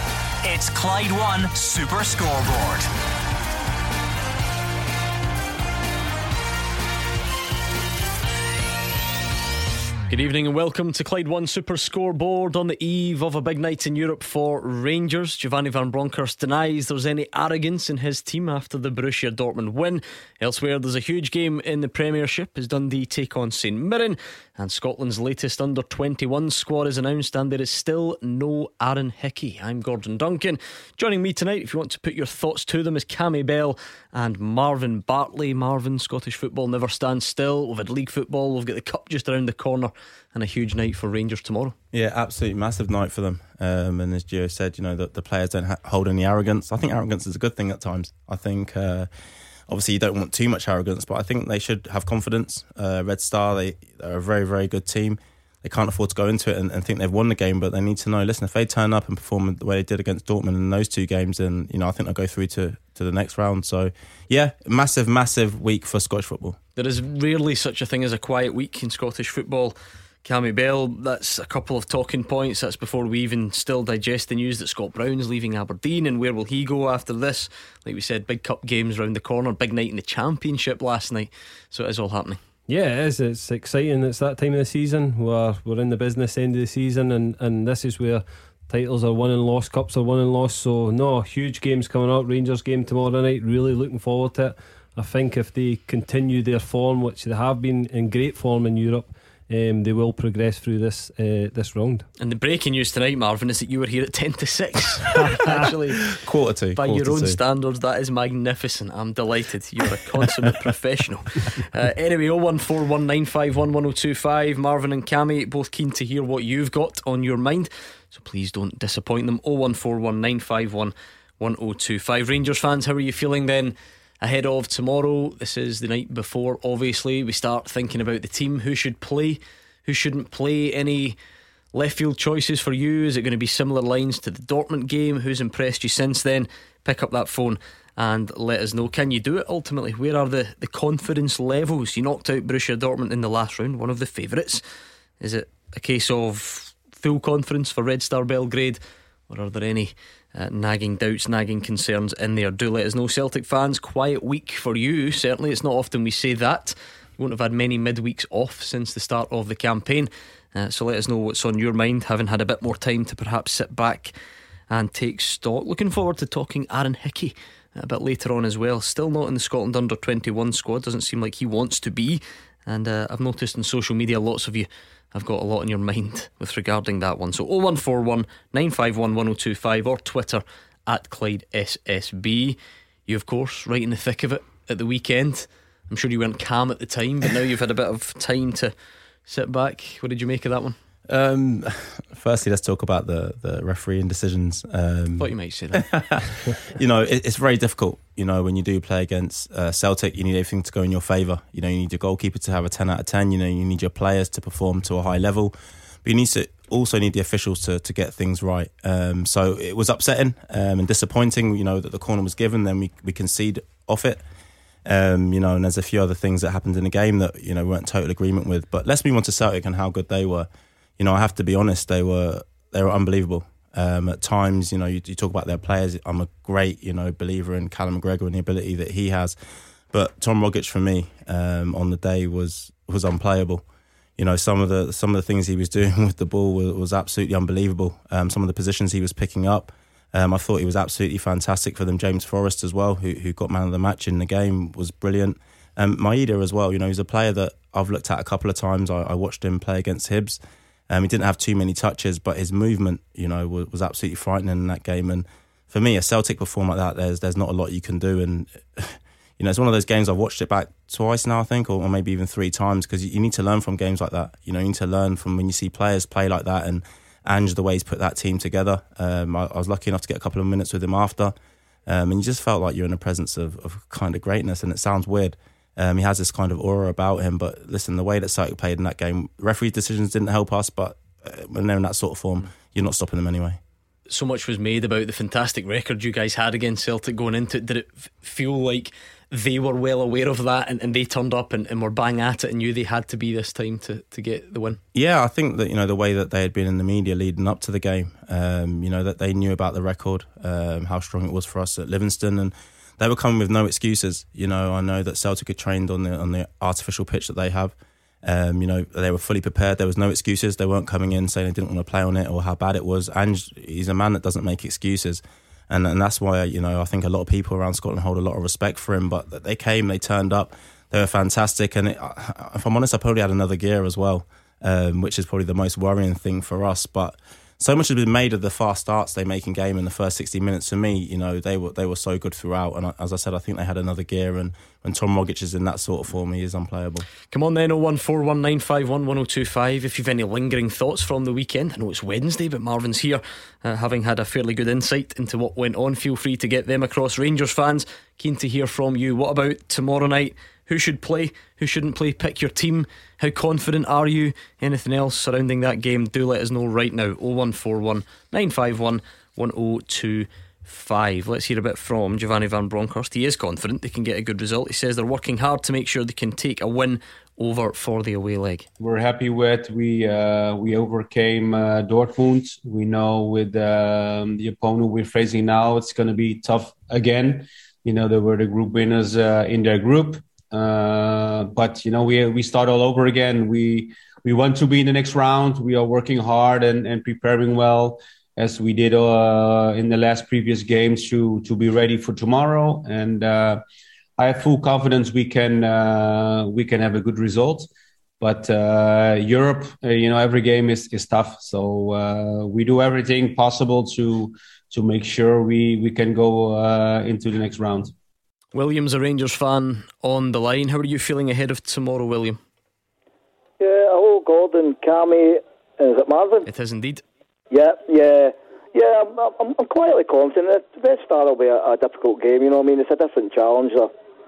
It's Clyde One Super Scoreboard. Good evening and welcome to Clyde One Super Scoreboard on the eve of a big night in Europe for Rangers. Giovanni Van Bronckhorst denies there's any arrogance in his team after the Borussia Dortmund win. Elsewhere, there's a huge game in the Premiership as Dundee take on St Mirren, and Scotland's latest under 21 squad is announced, and there is still no Aaron Hickey. I'm Gordon Duncan. Joining me tonight, if you want to put your thoughts to them, is Cammy Bell and Marvin Bartley. Marvin, Scottish football never stands still. We've had league football, we've got the cup just around the corner, and a huge night for Rangers tomorrow. Yeah, absolutely massive night for them. Um, and as Gio said, you know, the, the players don't ha- hold any arrogance. I think arrogance is a good thing at times. I think. Uh, obviously you don't want too much arrogance, but I think they should have confidence. Uh, Red Star, they are a very, very good team. They can't afford to go into it and, and, think they've won the game, but they need to know. Listen, if they turn up and perform the way they did against Dortmund in those two games, then you know I think they'll go through to to the next round. So, yeah, massive, massive week for Scottish football. There is rarely such a thing as a quiet week in Scottish football. Cammy Bell, that's a couple of talking points. That's before we even still digest the news that Scott Brown's leaving Aberdeen and where will he go after this? Like we said, big cup games round the corner, big night in the championship last night. So it is all happening. Yeah, it is. It's exciting. It's that time of the season where we're in the business end of the season, and, and this is where titles are won and lost, cups are won and lost. So, no, huge games coming up. Rangers game tomorrow night. Really looking forward to it. I think if they continue their form, which they have been in great form in Europe, um, they will progress through this uh, this round. And the breaking news tonight, Marvin, is that you were here at ten to six. Actually, quarter to by quarter your own to. standards, that is magnificent. I'm delighted. You're a consummate professional. Uh, anyway, oh one four one nine five one one zero two five. Marvin and Cammy both keen to hear what you've got on your mind, so please don't disappoint them. Oh one four one nine five one one zero two five. Rangers fans, how are you feeling then? Ahead of tomorrow. This is the night before, obviously. We start thinking about the team who should play, who shouldn't play. Any left field choices for you? Is it going to be similar lines to the Dortmund game? Who's impressed you since then? Pick up that phone and let us know. Can you do it ultimately? Where are the, the confidence levels? You knocked out Borussia Dortmund in the last round, one of the favourites. Is it a case of full confidence for Red Star Belgrade, or are there any uh, nagging doubts, nagging concerns in there. Do let us know, Celtic fans. Quiet week for you, certainly. It's not often we say that. You won't have had many midweeks off since the start of the campaign. Uh, so let us know what's on your mind, having had a bit more time to perhaps sit back and take stock. Looking forward to talking Aaron Hickey a bit later on as well. Still not in the Scotland under 21 squad, doesn't seem like he wants to be. And uh, I've noticed on social media lots of you have got a lot on your mind with regarding that one. So 0141 951 1025 or Twitter at Clyde SSB. You, of course, right in the thick of it at the weekend. I'm sure you weren't calm at the time, but now you've had a bit of time to sit back. What did you make of that one? Um, firstly, let's talk about the the refereeing decisions. Um, Thought you might say that. you know, it, it's very difficult. You know, when you do play against uh, Celtic, you need everything to go in your favour. You know, you need your goalkeeper to have a ten out of ten. You know, you need your players to perform to a high level, but you need to also need the officials to to get things right. Um, so it was upsetting um, and disappointing. You know that the corner was given, then we we concede off it. Um, you know, and there's a few other things that happened in the game that you know we weren't total agreement with. But let's move on to Celtic and how good they were. You know, I have to be honest; they were they were unbelievable. Um, at times, you know, you, you, talk about their players. I'm a great, you know, believer in Callum McGregor and the ability that he has. But Tom Rogic for me um, on the day was was unplayable. You know, some of the some of the things he was doing with the ball was, was absolutely unbelievable. Um, some of the positions he was picking up, um, I thought he was absolutely fantastic for them. James Forrest as well, who who got man of the match in the game, was brilliant. Um, Maeda as well. You know, he's a player that I've looked at a couple of times. I, I watched him play against Hibs. Um, he didn't have too many touches, but his movement, you know, was, was, absolutely frightening in that game. And for me, a Celtic perform like that, there's there's not a lot you can do. And you know, it's one of those games I've watched it back twice now, I think, or, or maybe even three times, because you, you, need to learn from games like that. You know, you need to learn from when you see players play like that, and Ange the way he's put that team together. Um, I, I, was lucky enough to get a couple of minutes with him after, um, and you just felt like you're in the presence of, of kind of greatness. And it sounds weird. Um, he has this kind of aura about him, but listen, the way that Celtic played in that game, referee decisions didn't help us, but uh, when they're in that sort of form, you're not stopping them anyway. So much was made about the fantastic record you guys had against Celtic going into it. Did it feel like they were well aware of that and, and they turned up and, and were bang at it and knew they had to be this time to, to get the win? Yeah, I think that, you know, the way that they had been in the media leading up to the game, um, you know, that they knew about the record, um, how strong it was for us at Livingston and they were coming with no excuses. You know, I know that Celtic had trained on the on the artificial pitch that they have. Um, you know, they were fully prepared. There was no excuses. They weren't coming in saying they didn't want to play on it or how bad it was. And he's a man that doesn't make excuses and and that's why you know I think a lot of people around Scotland hold a lot of respect for him. But they came, they turned up, they were fantastic, and it, if I'm honest, I probably had another gear as well, um, which is probably the most worrying thing for us. But so much has been made of the fast starts they make in game in the first 60 minutes. For me, you know, they were they were so good throughout. And as I said, I think they had another gear. And when Tom Rogic is in that sort of form, he is unplayable. Come on then, 01419511025. If you've any lingering thoughts from the weekend, I know it's Wednesday, but Marvin's here, uh, having had a fairly good insight into what went on. Feel free to get them across. Rangers fans, keen to hear from you. What about tomorrow night? Who should play? Who shouldn't play? Pick your team. How confident are you? Anything else surrounding that game? Do let us know right now. 0141 951 1025. Let's hear a bit from Giovanni Van Bronckhorst. He is confident they can get a good result. He says they're working hard to make sure they can take a win over for the away leg. We're happy with we uh, we overcame uh, Dortmund. We know with um, the opponent we're facing now, it's going to be tough again. You know they were the group winners uh, in their group. Uh, but you know, we we start all over again. We we want to be in the next round. We are working hard and, and preparing well as we did uh, in the last previous games to to be ready for tomorrow. And uh, I have full confidence we can uh, we can have a good result. But uh, Europe, uh, you know, every game is, is tough. So we do everything possible to to make sure we we can go into the next round. William's a Rangers fan on the line. How are you feeling ahead of tomorrow, William? Yeah, hello, Gordon, Cammy. Is it Marvin? It is indeed. Yeah, yeah. Yeah, I'm, I'm, I'm quietly confident. The Red Star will be a, a, difficult game, you know I mean? It's a different challenge. They're,